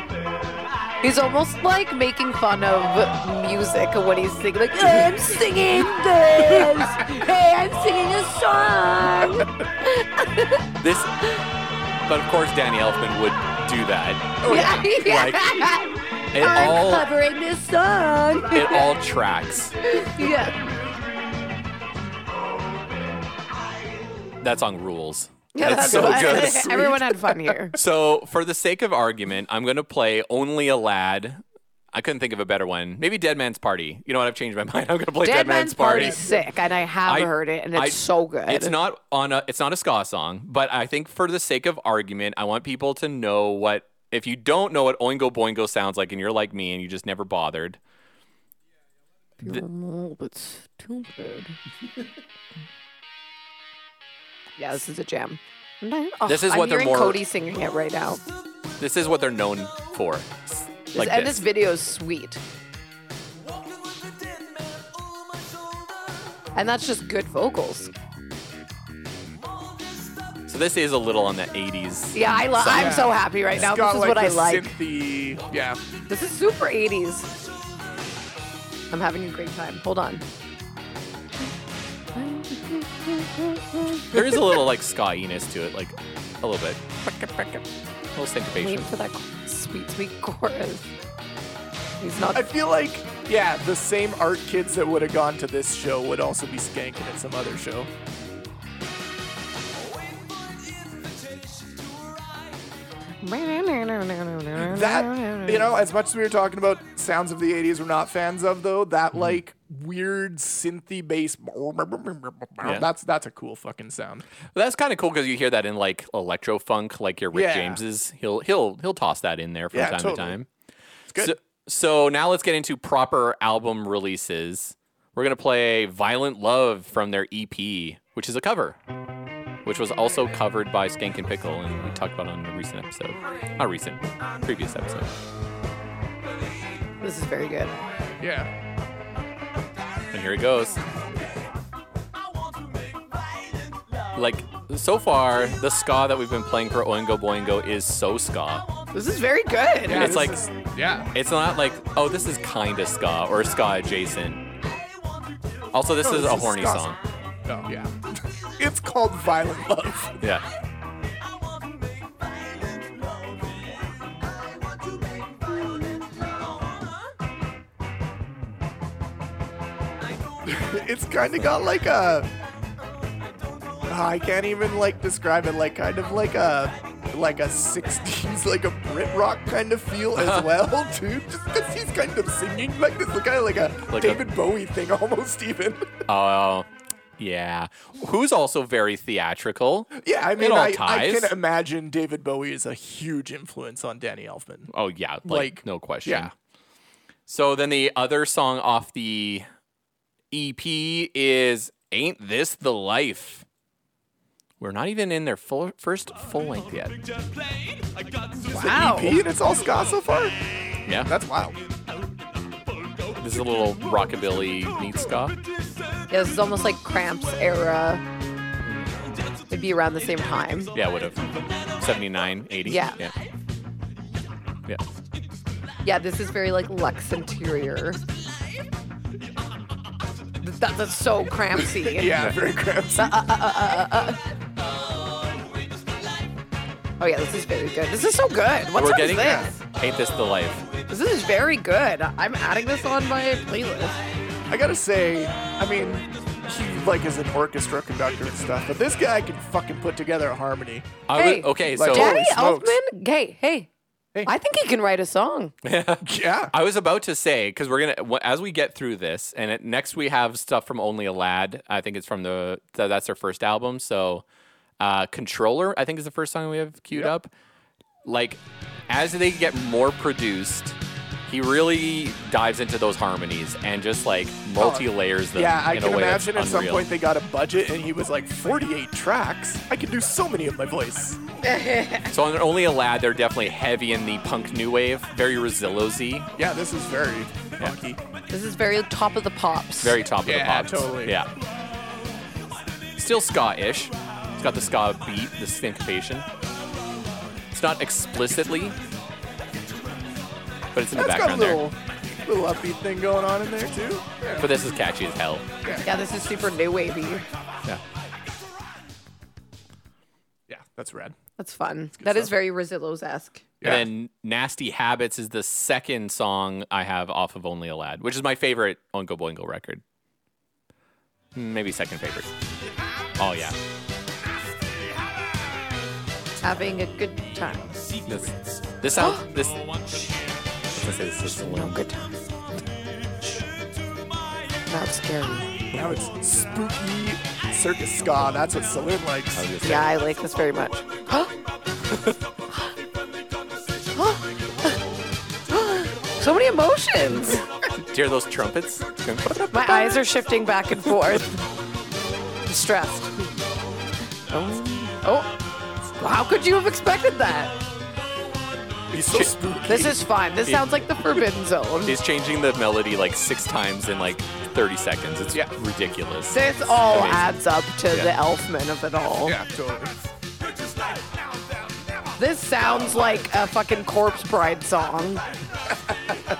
He's almost like making fun of music when he's singing, like, I'm singing this. hey, I'm singing a song. This, but of course, Danny Elfman would do that. yeah, yeah. It I'm all covering this song. it all tracks. yeah. That song rules. Yeah, That's so fun. good. Everyone had fun here. So, for the sake of argument, I'm going to play Only a Lad. I couldn't think of a better one. Maybe Dead Man's Party. You know what? I've changed my mind. I'm going to play Dead, Dead Man's Party's Party. sick, and I have I- heard it, and it's I- so good. It's not on a it's not a ska song, but I think for the sake of argument, I want people to know what if you don't know what Oingo Boingo sounds like and you're like me and you just never bothered. normal, but stupid. yeah, this is a jam. Oh, This is I'm what they're hearing more- Cody singing it right now. This is what they're known for. This- Like and this. this video is sweet. And that's just good vocals. So this is a little on the 80s. Yeah, I love. I'm so happy right now. It's got This is like what I the like. Synthy, yeah. This is super 80s. I'm having a great time. Hold on. There is a little like ska-iness to it, like a little bit. A little syncopation. Wait for that sweet, sweet chorus. He's not. I feel like, yeah, the same art kids that would have gone to this show would also be skanking at some other show. That, you know, as much as we were talking about sounds of the 80s we're not fans of, though, that like weird synthy bass, that's that's a cool fucking sound. Well, that's kind of cool because you hear that in like electro funk, like your Rick Yeah. James's. He'll he'll he'll toss that in there from Yeah, time totally. to time. It's good. So, so now let's get into proper album releases. We're gonna play "Violent Love" from their EP, which is a cover, which was also covered by Skank and Pickle, and we talked about on a recent episode. Not recent, previous episode. This is very good. Yeah. And here it goes. like so far the ska that we've been playing for Oingo Boingo is so ska. This is very good. it's this like is- Yeah. it's not like oh this is kinda ska or ska adjacent. Also, this No, is this a is horny ska. song. Oh, yeah. It's called Violent Love. Yeah. It's kind of got like a. Ah, I can't even like describe it. Like kind of like a, like a '60s, like a Brit rock kind of feel as well, too. Just because he's kind of singing like this, kind of like a Like a- David Bowie thing, almost even. Oh, yeah. Who's also very theatrical. yeah, I mean, all I, I ties. can imagine David Bowie is a huge influence on Danny Elfman. Oh yeah, like, Like, no question. yeah. So then the other song off the EP is "Ain't This the Life." We're not even in their full, first full length yet. Wow, EP and it's all ska so far. Yeah, That's wild. this is a little rockabilly meets ska. Yeah, this is almost like Cramps era. It'd be around the same time. Yeah, would have 79, 80. Yeah. yeah, yeah. Yeah, this is very like Lux Interior. Th- That, that's so Crampsy. Yeah, very cramped. Oh yeah, this is very good. This is so good. What's We're up getting with this? "Ain't This the Life." This is very good. I'm adding this on my playlist. I gotta say, I mean, he like is an orchestra conductor and stuff, but this guy can fucking put together a harmony. I would- Hey, okay, like- so Danny smokes. Elfman. Hey, hey, Hey. I think he can write a song. Yeah. I was about to say because we're gonna wh- as we get through this, and it, next we have stuff from Only a Lad. I think it's from the th- that's their first album. So, uh, Controller, I think is the first song we have queued up. Like, as they get more produced, he really dives into those harmonies and just like multi layers them. Oh, Yeah, I in can a way that's imagine at some unreal. point they got a budget and he was like, 48 tracks? I can do so many of my voice. So on Only a Lad, they're definitely heavy in the punk new wave, very Rosillo-y, Yeah, this is very funky. This is very top of the pops. very top of the Yeah, pops. totally. Yeah. Still ska-ish. It's got the ska beat, the syncopation. It's not explicitly, but it's in the That's got a background little, little upbeat thing going on in there, too. there. But this is catchy as hell. Yeah, this is super new wavy. Yeah. Yeah, that's rad. That's fun. That is very Rosillo's esque. Yeah. And then Nasty Habits is the second song I have off of Only a Lad, which is my favorite Oingo Boingo record. Hmm, Maybe second favorite. Oh, yeah. Having a good time. This, this Oh! sounds. This, this is just a little Good time. Not scary. Now it's spooky circus ska. That's what Saloon likes. Yeah, I like this very much. Huh? so many emotions. Do you hear those trumpets? My eyes are shifting back and forth. I'm stressed. Oh. oh, how could you have expected that? He's so spooky. This is fun. This sounds like the Forbidden Zone. He's changing the melody like six times in like 30 seconds. It's Yeah. ridiculous. This all Amazing. adds up to the Yeah. Elfman of it all. Yeah, totally. This sounds like a fucking Corpse Bride song.